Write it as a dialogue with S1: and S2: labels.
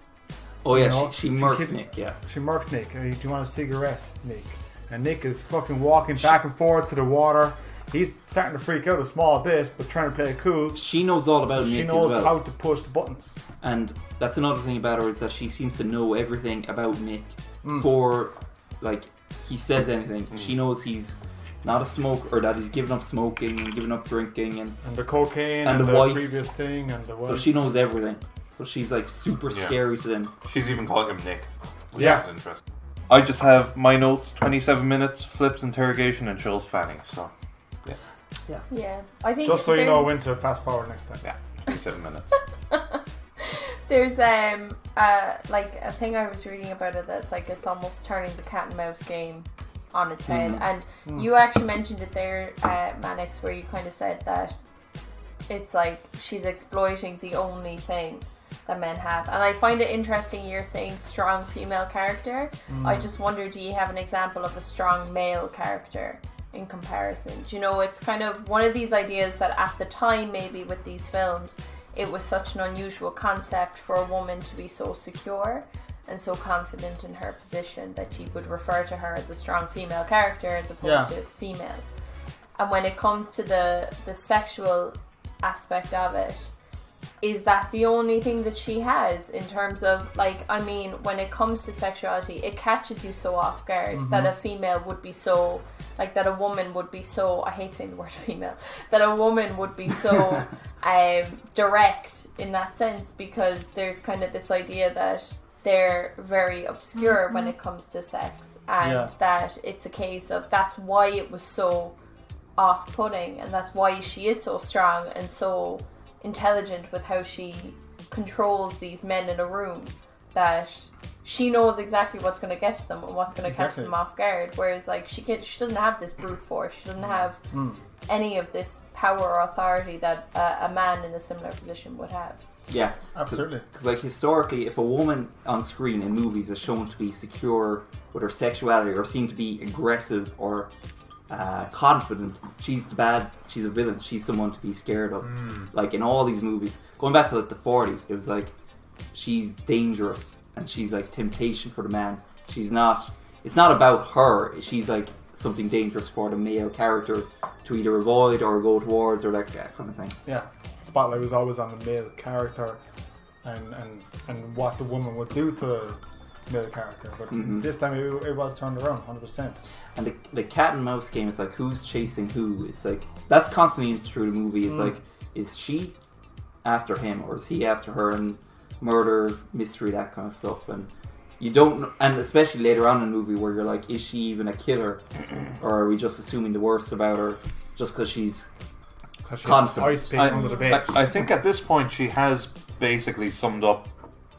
S1: Oh, yeah,
S2: You know,
S1: she, she
S2: she
S1: murks
S2: keeps-
S1: Nick, yeah.
S2: She marks Nick. Hey, do you want a cigarette, Nick? And Nick is fucking walking back and forth to the water. He's starting to freak out a small bit, but trying to play it cool.
S1: She knows all about
S2: She
S1: Nick
S2: knows
S1: as well.
S2: how to push the buttons.
S1: And that's another thing about her is that she seems to know everything about Nick before, like, he says anything. She knows he's not a smoker, or that he's given up smoking and given up drinking, and
S2: And the cocaine
S1: And
S2: and,
S1: the
S2: the,
S1: wife.
S2: previous thing and the
S1: so
S2: wife.
S1: she knows everything. So she's like super
S3: Yeah.
S1: scary to them.
S3: She's even calling him Nick. which
S2: Yeah.
S3: is interesting. I just have my notes: twenty-seven minutes, flips interrogation, and Charles Fanning. So
S4: Yeah, I think
S2: Just so you know
S4: there's-
S2: when to fast forward next time.
S3: yeah, twenty-seven minutes.
S4: There's um uh like a thing I was reading about it that's like it's almost turning the cat and mouse game on its head.
S1: Hmm.
S4: And
S2: Hmm.
S4: you actually mentioned it there, uh, Manix, where you kind of said that it's like she's exploiting the only thing that men have. And I find it interesting you're saying strong female character. I just wonder, do you have an example of a strong male character? In comparison, do you know it's kind of one of these ideas that at the time, maybe with these films, it was such an unusual concept for a woman to be so secure and so confident in her position that you would refer to her as a strong female character as opposed
S2: Yeah.
S4: to female. And when it comes to the the sexual aspect of it, is that the only thing that she has in terms of like I mean, when it comes to sexuality, it catches you so off guard that a female would be so like that a woman would be so I hate saying the word female that a woman would be so um, direct in that sense because there's kind of this idea that they're very obscure when it comes to sex and
S2: Yeah.
S4: that it's a case of that's why it was so off-putting and that's why she is so strong and so intelligent with how she controls these men in a room that she knows exactly what's going to get to them and what's going to
S2: Exactly.
S4: catch them off guard whereas like she can she doesn't have this brute force she doesn't have any of this power or authority that uh, a man in a similar position would have
S1: Yeah,
S2: Absolutely.
S1: Because like historically, if a woman on screen in movies is shown to be secure with her sexuality or seen to be aggressive or uh, confident, she's the bad. She's a villain. She's someone to be scared of. Like in all these movies, going back to like the forties, it was like she's dangerous and she's like temptation for the man. She's not. It's not about her. She's like something dangerous for the male character to either avoid or go towards or like that kind of thing.
S2: Yeah. Spotlight was always on the male character and and, and what the woman would do to the male character. But
S1: Mm-hmm.
S2: this time it, it was turned around 100%.
S1: and the, the cat and mouse game is like who's chasing who it's like that's constantly through the movie it's
S3: Mm.
S1: like is she after him or is he after her and murder mystery that kind of stuff and you don't kn- and especially later on in the movie where you're like is she even a killer or are we just assuming the worst about her just because she's
S2: Because she has
S1: Confident.
S2: ice being
S3: I-
S2: under the bed.
S3: I, I think at this point she has basically summed up